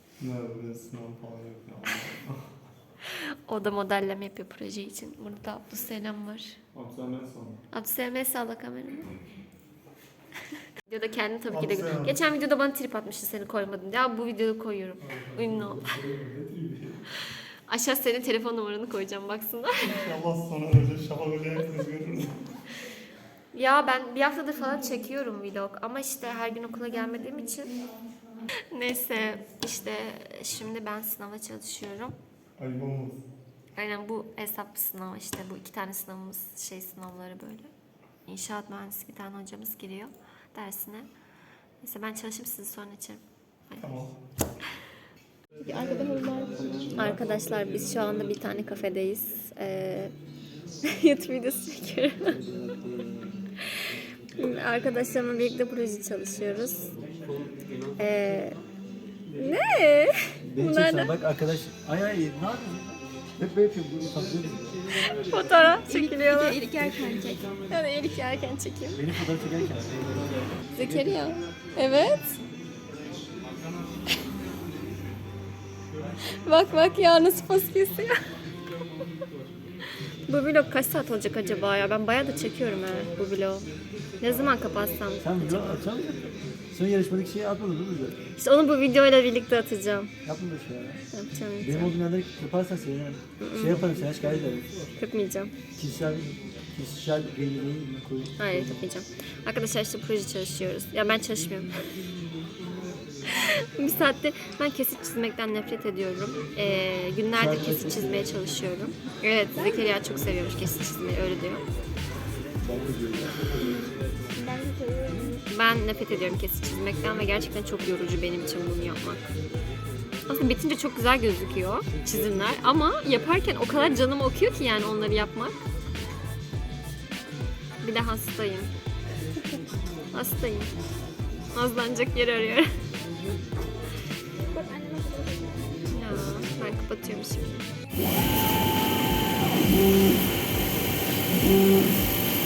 Ne sınav falan yok ya. O da modelleme yapıyor proje için. Burada da Abdüselam var. Abdülhamid sonra. Abdüselam el sağla kameranı. videoda kendini tabii ki de... Abdüselam. Geçen videoda bana trip atmıştın seni koymadın. Ya bu videoda koyuyorum. Ünlü ol. Aşağı senin telefon numaranı koyacağım baksınlar. İnşallah sonra öyle şaka böyle hepiniz görürüz. ya ben bir haftadır falan çekiyorum vlog ama işte her gün okula gelmediğim için. Neyse işte şimdi ben sınava çalışıyorum. Ayıp olmasın. Aynen bu hesap sınavı işte bu iki tane sınavımız şey sınavları böyle. İnşaat mühendisi bir tane hocamız giriyor dersine. Neyse ben çalışayım sizi sonra içerim. Tamam. Arkadaşlar biz şu anda bir tane kafedeyiz. Ee, YouTube videosu çekiyorum. Arkadaşlarımla birlikte proje çalışıyoruz. Ee, ne? Bunlar da Bak arkadaş. Ay ay ne yapıyorsun? Hep böyle yapıyorum. Bunu fotoğraf çekiliyorlar. İlk erken çek. Yani elik yerken çekeyim. Beni fotoğraf çekerken. Zekeriya. Evet. Bak bak ya nasıl poz kesiyor. bu vlog kaç saat olacak acaba ya? Ben bayağı da çekiyorum ha bu vlog. Ne zaman kapatsam? Sen vlog atacak mısın? Son yarışmadaki şeyi atmadın değil mi? İşte onu bu videoyla birlikte atacağım. Yapma da şey ya. Yapacağım. Benim yapacağım. olduğum yerleri yaparsan sevinirim. Şey yaparım sana şikayet ederim. Yapmayacağım. Kişisel, kişisel geliri koy. Hayır yapmayacağım. Arkadaşlar işte proje çalışıyoruz. Ya ben çalışmıyorum. bir saatte ben kesit çizmekten nefret ediyorum. Ee, günlerdir kesit çizmeye çalışıyorum. Evet Zekeriya çok seviyormuş kesit çizmeyi öyle diyor. Ben nefret ediyorum kesit çizmekten ve gerçekten çok yorucu benim için bunu yapmak. Aslında bitince çok güzel gözüküyor çizimler ama yaparken o kadar canım okuyor ki yani onları yapmak. Bir de hastayım. Hastayım. Nazlanacak yer arıyorum. Ya, ben kapatıyorum şimdi.